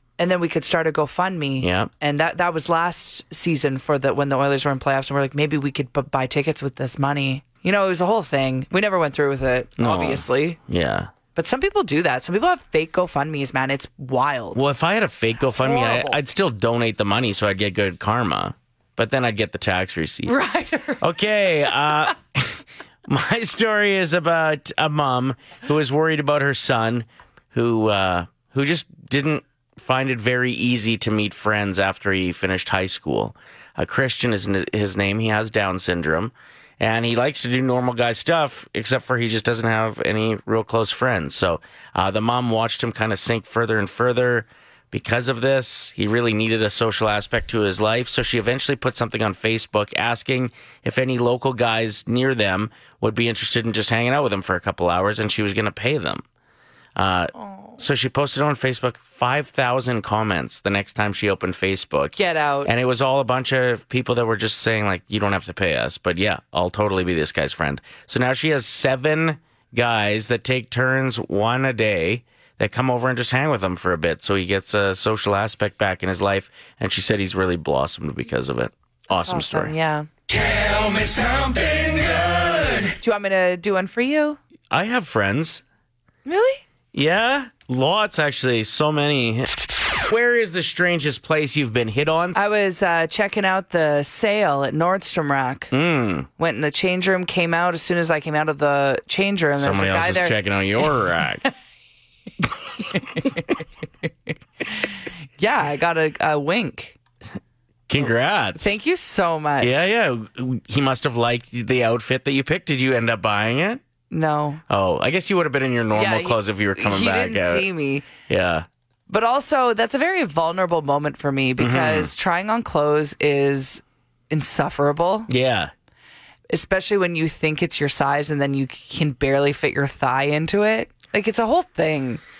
and then we could start a GoFundMe. Yeah. and that that was last season for the when the Oilers were in playoffs, and we're like, maybe we could b- buy tickets with this money. You know, it was a whole thing. We never went through with it, obviously. Yeah. But some people do that. Some people have fake GoFundMe's, man. It's wild. Well, if I had a fake GoFundMe, I, horrible. I'd still donate the money so I'd get good karma, but then I'd get the tax receipt. Ryder. Okay. Uh, my story is about a mom who is worried about her son, who uh, who just didn't find it very easy to meet friends after he finished high school. Uh, Christian is n- his name. He has Down syndrome, and he likes to do normal guy stuff, except for he just doesn't have any real close friends. So uh, the mom watched him kind of sink further and further. Because of this, he really needed a social aspect to his life, so she eventually put something on Facebook asking if any local guys near them would be interested in just hanging out with him for a couple hours, and she was going to pay them. Uh, so she posted on Facebook 5,000 comments the next time she opened Facebook. Get out. And it was all a bunch of people that were just saying, like, you don't have to pay us, but yeah, I'll totally be this guy's friend. So now she has seven guys that take turns one a day that come over and just hang with him for a bit. So he gets a social aspect back in his life. And she said he's really blossomed because of it. Awesome, story. Yeah. Tell me something good. Do you want me to do one for you? I have friends. Really? Yeah, lots actually. So many. Where is the strangest place you've been hit on? I was uh, checking out the sale at Nordstrom Rack. Hmm, Went in the change room, came out. As soon as I came out of the change room, there was a Somebody guy else is there. checking out your rack. Yeah, I got a, a wink. Congrats. Thank you so much. Yeah, yeah. He must have liked the outfit that you picked. Did you end up buying it? No. Oh, I guess you would have been in your normal Yeah, he- clothes if you were coming he back didn't out. see me. Yeah. But also, that's a very vulnerable moment for me Mm-hmm. because trying on clothes is insufferable. Yeah. especially when you think it's your size and then you can barely fit your thigh into it. Like it's a whole thing.